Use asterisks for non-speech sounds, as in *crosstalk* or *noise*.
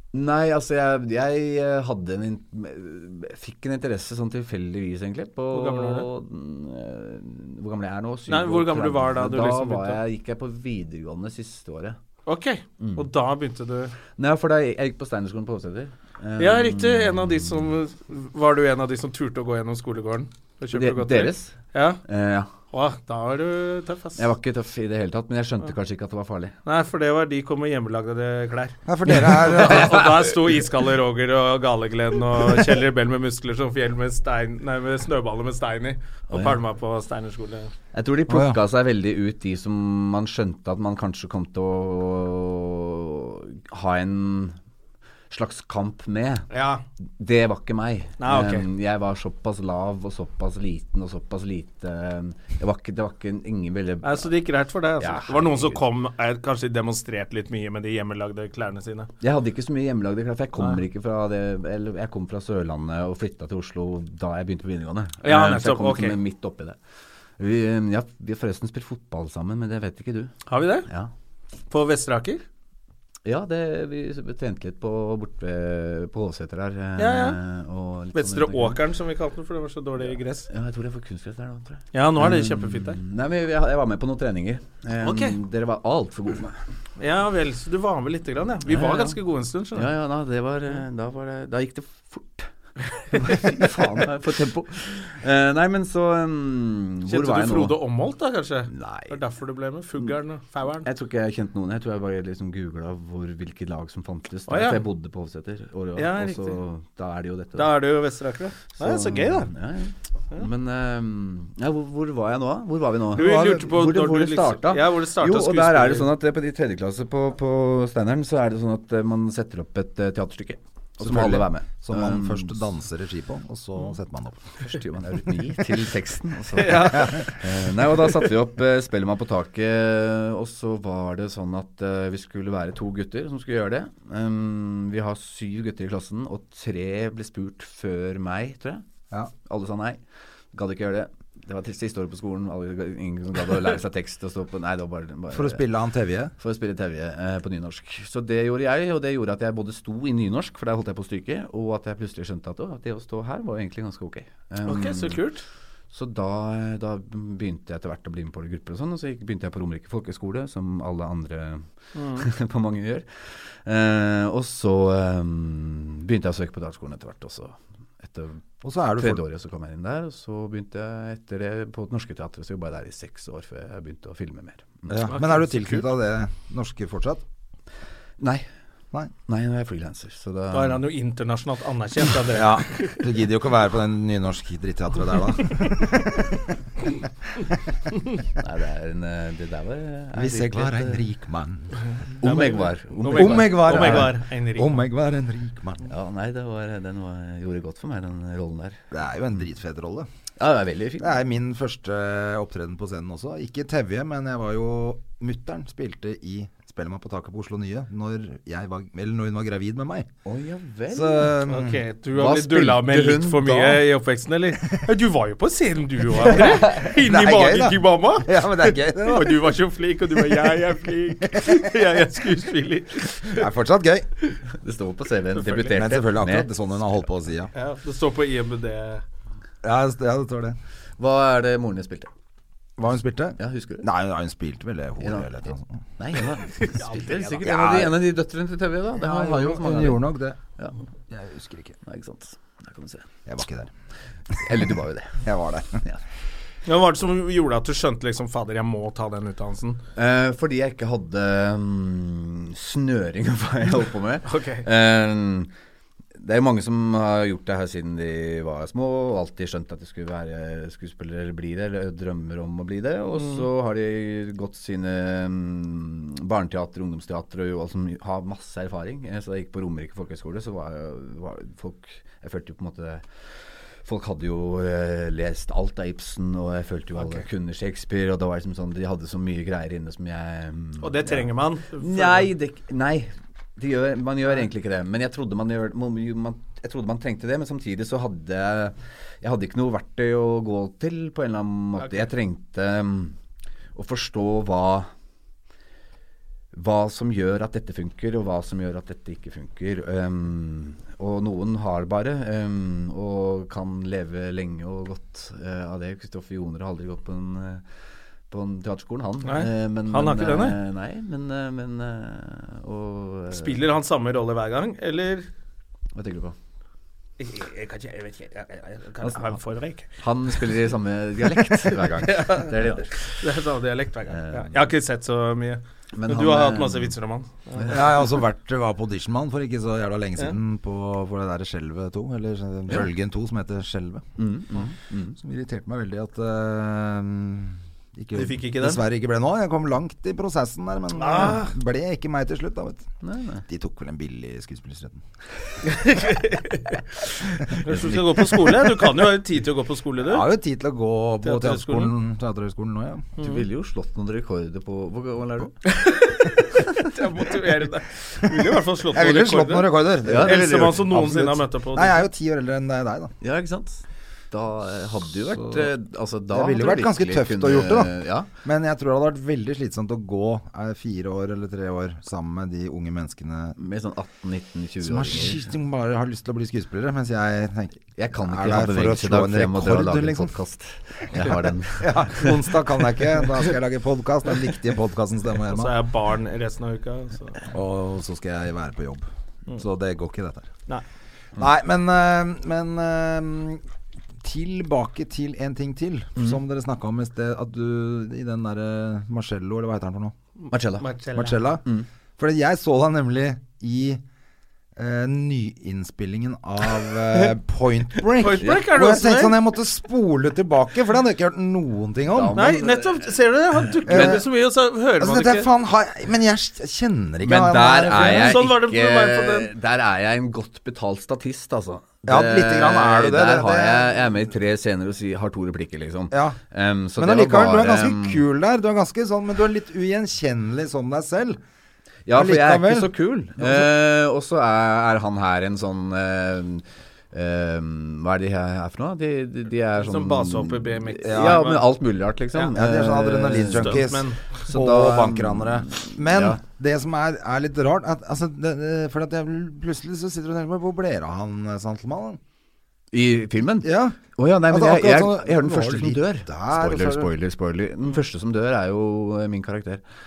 Nei, altså jeg, jeg eh, hadde en in- eh, fikk en interesse sånn tilfeldigvis, egentlig. På, Hvor gammel var du? Hvor gammel jeg er nå? Nei, hvor gammel du var da 37. du da liksom var begynte? jeg, gikk jeg på videregående siste året. Ok. Mm. Og da begynte du Nei, for da, jeg gikk på Steinerskolen på Hovseter. Eh, Ja, riktig. En av de som Var du en av de som turte å gå gjennom skolegården? Og kjøpte de, godteri? deres? Ja. Eh, ja. Å, da var du tøff, ass. Jeg var ikke tøff i det hele tatt, men jeg skjønte kanskje ikke at det var farlig. Nei, for det var de kom med hjemmelagde klær. Nei, for dere *laughs* er *laughs* Og der sto iskalde Roger og Galegleden og Kjell Rebell med muskler som fjell med stein Nei, med snøballer med stein i, og pælma på Steiner skole. Jeg tror de Å, plukka seg veldig ut de som man skjønte at man kanskje kom til å ha en slags kamp med. Ja. Det var ikke meg. Nei, ok. Um, Jeg var såpass lav og såpass liten og såpass lite um, jeg var ikke, Det var ikke en- ingen ville Nei, så det gikk greit for deg, altså. Ja, det var noen som kom eh, Kanskje demonstrerte litt mye med de hjemmelagde klærne sine. Jeg hadde ikke så mye hjemmelagde klær, for jeg kommer ikke fra det Eller jeg kom fra Sørlandet og flytta til Oslo da jeg begynte på videregående. Ja, Um, Så nettopp, jeg kom ok. liksom midt oppi det. Vi, um, ja, vi har forresten spilt fotball sammen, men det vet ikke du. Har vi det? Ja, På Vesteraker? Sånn ja det, vi trente litt på borte ved- på Hovseter der. eh, Ja, og litt Vestre sånne ting. Åkeren, som vi kalte den, for det var så dårlig gress. Ja, jeg tror det er for kunstgress der nå, tror jeg. Ja, nå er det kjempefint der. Nei, men jeg, jeg var med på noen treninger. Um, Ok. Dere var altfor gode for meg. Ja vel, så du var med lite grann, ja. Vi Ja, var ja. ganske gode en stund, skjønner du. Ja, ja, nei, det var, eh, da, var det, da gikk det *laughs* fort. Fy Faen, jeg er for tempo. Eh, nei, men så um, Hvor Kjente var du jeg nå? Frode Omholt da, kanskje? Det Nei. var derfor du ble med. Fuggeren og Faueren. Jeg tror ikke jeg kjente noen. Jeg tror jeg bare liksom googla hvilket lag som fantes. Da, Å, ja. For jeg bodde på Hovseter. Og, og, Ja, og så, riktig. da er det jo dette. Da er det jo Vesteraker, da. Nei, så gøy, da. Ja, ja. Men eh, ja, hvor, hvor var jeg nå? Hvor var vi nå? Du Hvor var vi- lurte på hvor, det- når hvor du det liksom- starta. Ja, hvor det starta jo, og der skuespiller- er det sånn at eh, på de tredjeklasse på, på Steineren, så er det sånn at eh, man setter opp et eh, teaterstykke. Og så må alle være med. Som man Um, først danser regi på, og så setter man opp. Først gjør man eurytmi til teksten. Og *laughs* så. *laughs* Eh, Nei, og da satte vi opp eh, Spellemann på taket, eh, og så var det sånn at eh, vi skulle være to gutter som skulle gjøre det. Um, vi har syv gutter i klassen, og tre ble spurt før meg, tror jeg. Ja. Alle sa nei. Gadd ikke gjøre det. Det var til siste året på skolen. Alle, ingen som gadd å lære seg tekst og stå på Nei, det var bare, bare For å spille han Tevje. for å spille TV eh, på nynorsk. Så det gjorde jeg, og det gjorde at jeg både sto i nynorsk, for der holdt jeg på å stryke, og at jeg plutselig skjønte at, å, at det å stå her var jo egentlig ganske ok. Um, Ok, så kult. så da, da begynte jeg etter hvert å bli med på grupper og sånn, og så gikk- begynte jeg på Romerike folkehøgskole, som alle andre Mm. *laughs* på mange gjør. Eh, og så eh, begynte jeg å søke på dataskolen etter hvert også. Etter Og så er du tredje for... året så kom jeg inn der, og så begynte jeg etter det på Det Norske Teatret, så jobba jeg der i seks år før jeg begynte å filme mer. ja. Men er du tilknytta det norske fortsatt? Nei. Nei. Nei, nå er jeg frilanser, så da Da er han jo internasjonalt anerkjent. Da, dere. Ja. Du gidder jo ikke å være på den nynorsk dritteatret *laughs* der, da. Nei, det er en eh, Det der var eh, Hvis jeg virkelig var et, en eh, rik mann Om jeg var. Om jeg var. Om jeg var, Om jeg var en rik. Om jeg var en rik mann. Ja, nei, det var, eh, den var, gjorde godt for meg, den rollen der. Det er jo en dritfet rolle. Ja, det er veldig fint. Det er min første opptreden på scenen også. Ikke Tevje, men jeg var jo Mutter'n spilte i Spellemann på taket på Oslo Nye når, jeg var, eller når hun var gravid med meg. Å ja vel. Så mm. Ok, Du Hva har blitt dulla spilte med litt hun for mye da? i oppveksten, eller? Ja, du var jo på scenen, du òg, André. Inni *laughs* Det er gøy, magen da. til mamma. Ja, men det er gøy, *laughs* det. da. Og du var så flink, og du var 'jeg er flink', *laughs* 'jeg er skuespiller'. Det er fortsatt gøy. Det står på CV-en. Debuterte. Men selvfølgelig med- akkurat sånn hun har holdt på å si, ja. Ja, det står på IMD. Ja, det- ja, det står det. Hva er det moren din spilte? Hva hun spilte? Ja, husker du? Nei, ja, hun spilte vel det hodet Ja. eller noe sånt. Nei, *laughs* hun var- spilte sikkert en Ja. av de, en av de døtrene til TV, da. Det har- har jo mange hun av de. gjorde nok det. Ja. Jeg husker ikke. Nei, ikke sant. Der kan du se. Jeg var ikke der. Eller du var jo det. Jeg var der. Ja, Hva var det som gjorde at du skjønte liksom 'fader, jeg må ta den utdannelsen'? Eh, fordi jeg ikke hadde mm, snøring *laughs* av hva jeg holdt på med. Ok. Eh, det er jo mange som har gjort det her siden de var små, og alltid skjønt at de skulle være skuespillere eller bli det, eller drømmer om å bli det. Og så har de gått sine mm, barneteater, ungdomsteater og jo alt som har masse erfaring. Eh, Så da jeg gikk på Romerike folkehøgskole, så var, jeg- var folk Jeg følte jo på en måte Folk hadde jo eh, lest alt av Ibsen, og jeg følte jo alle kunne Shakespeare. Og det var liksom sånn, de hadde så mye greier inne som jeg mm, Og det trenger man. Nei, det, nei det gjør, man gjør egentlig ikke det. Men jeg trodde man gjør man, man, jeg jeg trodde man trengte det, men samtidig så hadde jeg- jeg hadde ikke noe verktøy å gå til på en eller annen måte. Jeg trengte mm, å forstå hva hva som gjør at dette funker, og hva som gjør at dette ikke funker. Ehm, og noen har bare, ehm, og kan leve lenge og godt eh, av det. Kristoffer Joner har aldri gått på en, eh, på en teaterskolen, han. Nei, Eh, men- han har men, ikke det, nei. eh, Nei, men, eh, men eh, og, eh, Spiller han samme rolle hver gang, eller Hva tenker du på? Kanskje, jeg vet ikke. Altså, Han får det ikke. Han spiller i samme *laughs* dialekt hver gang. Det er det. *laughs* Det er samme dialekt hver gang. Ja. Jeg har ikke sett så mye. Men, han, du har hatt eh, masse vitser om han. Ja, jeg har også vært, var på auditionmann for ikke så jævla lenge siden på, for det der Skjelvet 2, eller Bølgen 2, som heter Skjelvet. Som irriterte meg veldig at eh, ikke, Du fikk ikke den? Dessverre ikke ble nå. Jeg kom langt i prosessen der, men Ah. eh, ble ikke meg til slutt, da, vet du. Nei, nei. De tok vel en billig skuespillersretten. Hvis du skal gå på skole, du kan jo ha tid til å gå på skole, du. Jeg har jo tid til å gå på teaterhøgskolen Teaterhøgskolen. teaterhøgskolen nå, ja. Du ville jo slått noen rekorder på Hvor gammel er du? *laughs* *laughs* Jeg motiverer deg. Du ville i hvert fall slått Jeg noen ville slått noen rekorder. rekorder. Ja, det ville Eldste jeg mann gjort. som noensinne Absolutt. har møtt opp på Nei, jeg er jo ti år eldre enn deg, da. Ja, ikke sant? Da eh, hadde det jo vært eh, altså, da Det ville jo hadde vært ganske virkelig tøft å gjort det, da. Ja. Men jeg tror det hadde vært veldig slitsomt å gå eh, fire år eller tre år sammen med de unge menneskene Med sånn 18-19-20 som har åringer. skitt, som bare har lyst til å bli skuespillere, mens jeg tenker Jeg kan er ikke ha der for å bevegelse i slå dag, en for jeg må dra og rekord, lage liksom. liksom. podkast. Jeg har den. *laughs* Ja, onsdag kan jeg ikke, da skal jeg lage podkast. Den viktige podkasten stemmer Og så hjemme. er jeg barn resten av uka. Så. Og så skal jeg være på jobb. Så det går ikke, dette her. Mm. Nei. Nei, men, eh, men eh, Tilbake til en ting til, Mm. som dere snakka om i sted. At du i den derre Marcello, eller hva heter han for noe? Marcella. Marcella. Mm. Fordi jeg så deg nemlig i eh, nyinnspillingen *laughs* av eh, Point Break. Point Break er du Og jeg også tenkte der? sånn, jeg måtte spole tilbake, for det hadde jeg ikke hørt noen ting om. Da må- Nei, nettopp. Ser du det? Han dukker Eh, ikke så mye, og så hører Altså, man dette det er ikke. faen, har, men jeg s- kjenner ikke Men han der er jeg Sånn var det for meg på ikke den. Der er jeg en godt betalt statist, altså. Ja, lite grann er du det, Der det- har det- jeg, jeg er med i tre scener og si, har to replikker, liksom. Ja. Em, så Men det var allikevel, du er bare, ganske em, kul der. Du er ganske sånn, men du er litt ugjenkjennelig som deg selv. Ja, for jeg er Likevel. ikke så kul. Eh, og så er, er han her en sånn eh, eh, Hva er de her er for noe? De, de, de er sånn Sånn basehopper, BMX. Ja, men alt mulig rart, liksom. Ja, de er sånn Eh, adrenalinjunkies Stuntmen. Så og da- bankranere. Men Ja. det det som er, er litt rart at, altså, det, det- For at jeg plutselig så sitter du og tenker på Hvor ble det av han eh, Santelmann? Eh, I filmen? Å Ja. ja, nei, men Altså, jeg, jeg, akkurat sånn- jeg er den nå første har du som litt dør. der, og så er spoiler, det- spoiler, spoiler. Den første som dør, er jo eh, min karakter.